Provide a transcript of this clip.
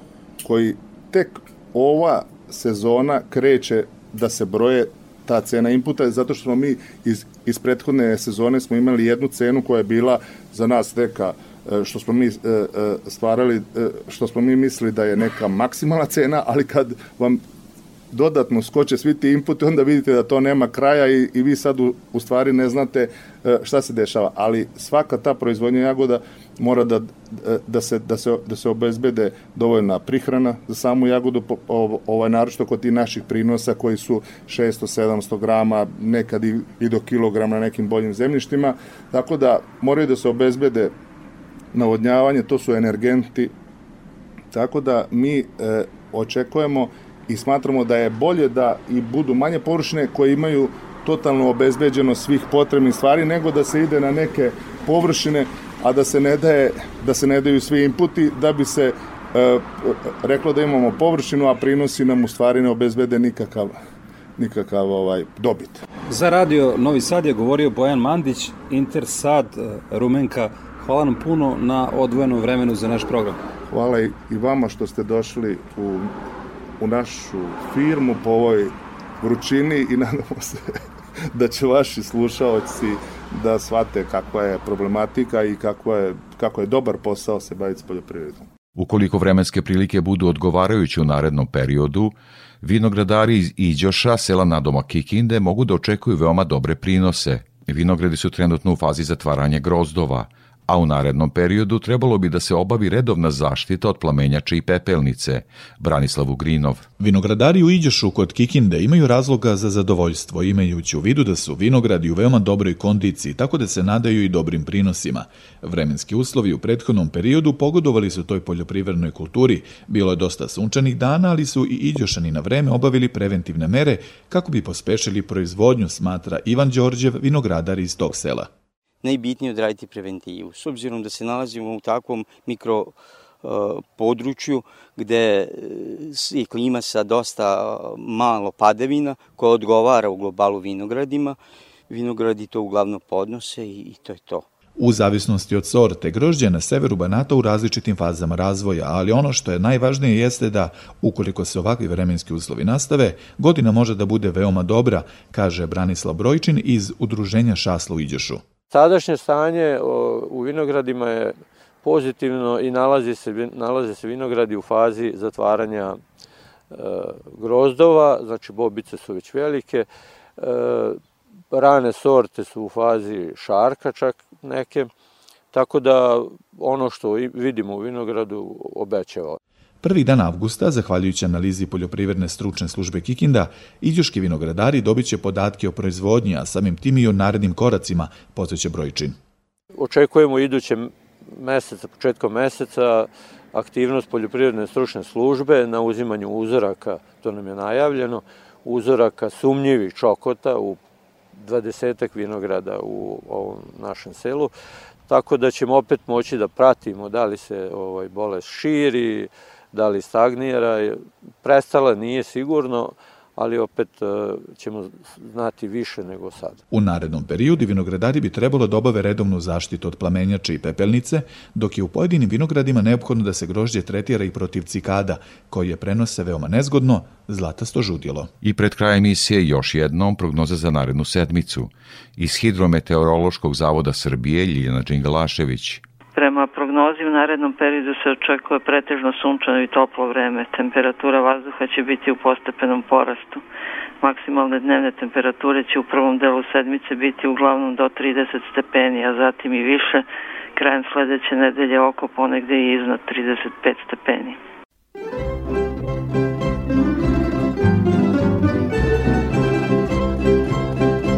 koji tek ova sezona kreće da se broje ta cena inputa, zato što smo mi iz, iz prethodne sezone smo imali jednu cenu koja je bila za nas neka e, što smo mi e, e, stvarali, što smo mi mislili da je neka maksimalna cena, ali kad vam dodatno skoče svi ti inputi, onda vidite da to nema kraja i, i vi sad u, u stvari ne znate šta se dešava. Ali svaka ta proizvodnja jagoda mora da, da, se, da, se, da se obezbede dovoljna prihrana za samu jagodu, ovaj, naročito kod tih naših prinosa koji su 600-700 grama, nekad i, i do kilograma na nekim boljim zemljištima, tako da moraju da se obezbede navodnjavanje, to su energenti, tako da mi e, očekujemo i smatramo da je bolje da i budu manje površine koje imaju totalno obezbeđeno svih potrebnih stvari nego da se ide na neke površine a da se ne daje da se ne daju svi inputi da bi se e, reklo da imamo površinu a prinosi nam u stvari ne obezbede nikakav nikakav ovaj dobit. Za radio Novi Sad je govorio Bojan Mandić, Intersad, e, Rumenka. Hvala nam puno na odvojenom vremenu za naš program. Hvala i vama što ste došli u, u našu firmu po ovoj vrućini i nadamo se da će vaši slušalci da shvate kakva je problematika i kako je, kako je dobar posao se baviti s poljoprivredom. Ukoliko vremenske prilike budu odgovarajuće u narednom periodu, vinogradari iz Iđoša, sela nadoma Kikinde, mogu da očekuju veoma dobre prinose. Vinogradi su trenutno u fazi zatvaranja grozdova – a u narednom periodu trebalo bi da se obavi redovna zaštita od plamenjače i pepelnice. Branislav Ugrinov. Vinogradari u Iđošu kod Kikinde imaju razloga za zadovoljstvo, imajući u vidu da su vinogradi u veoma dobroj kondiciji, tako da se nadaju i dobrim prinosima. Vremenski uslovi u prethodnom periodu pogodovali su toj poljoprivrednoj kulturi. Bilo je dosta sunčanih dana, ali su i Iđošani na vreme obavili preventivne mere kako bi pospešili proizvodnju, smatra Ivan Đorđev, vinogradar iz tog sela najbitnije odraditi preventivu. S obzirom da se nalazimo u takvom mikro uh, području gde je klima sa dosta uh, malo padavina koja odgovara u globalu vinogradima, vinogradi to uglavnom podnose i, to je to. U zavisnosti od sorte, grožđe na severu Banata u različitim fazama razvoja, ali ono što je najvažnije jeste da, ukoliko se ovakvi vremenski uslovi nastave, godina može da bude veoma dobra, kaže Branislav Brojčin iz Udruženja Šasla u Iđošu. Sadašnje stanje u vinogradima je pozitivno i nalazi se, nalaze se vinogradi u fazi zatvaranja e, grozdova, znači bobice su već velike, e, rane sorte su u fazi šarka čak neke, tako da ono što vidimo u vinogradu obećava. Prvi dan avgusta, zahvaljujući analizi poljoprivredne stručne službe Kikinda, iđoški vinogradari dobit će podatke o proizvodnji, a samim tim i o narednim koracima, posveće brojčin. Očekujemo iduće meseca, početkom meseca, aktivnost poljoprivredne stručne službe na uzimanju uzoraka, to nam je najavljeno, uzoraka sumnjivih čokota u dvadesetak vinograda u ovom našem selu, tako da ćemo opet moći da pratimo da li se ovaj bolest širi, da li stagnira, prestala nije sigurno, ali opet e, ćemo znati više nego sad. U narednom periodu vinogradari bi trebalo da obave redovnu zaštitu od plamenjače i pepelnice, dok je u pojedinim vinogradima neophodno da se grožđe tretira i protiv cikada, koji je prenose veoma nezgodno, zlatasto žudjelo. I pred krajem emisije još jednom prognoza za narednu sedmicu. Iz Hidrometeorološkog zavoda Srbije Ljiljana Đingalašević. Prema prognozi u narednom periodu se očekuje pretežno sunčano i toplo vreme. Temperatura vazduha će biti u postepenom porastu. Maksimalne dnevne temperature će u prvom delu sedmice biti uglavnom do 30 stepeni, a zatim i više. Krajem sledeće nedelje oko ponegde i iznad 35 stepeni.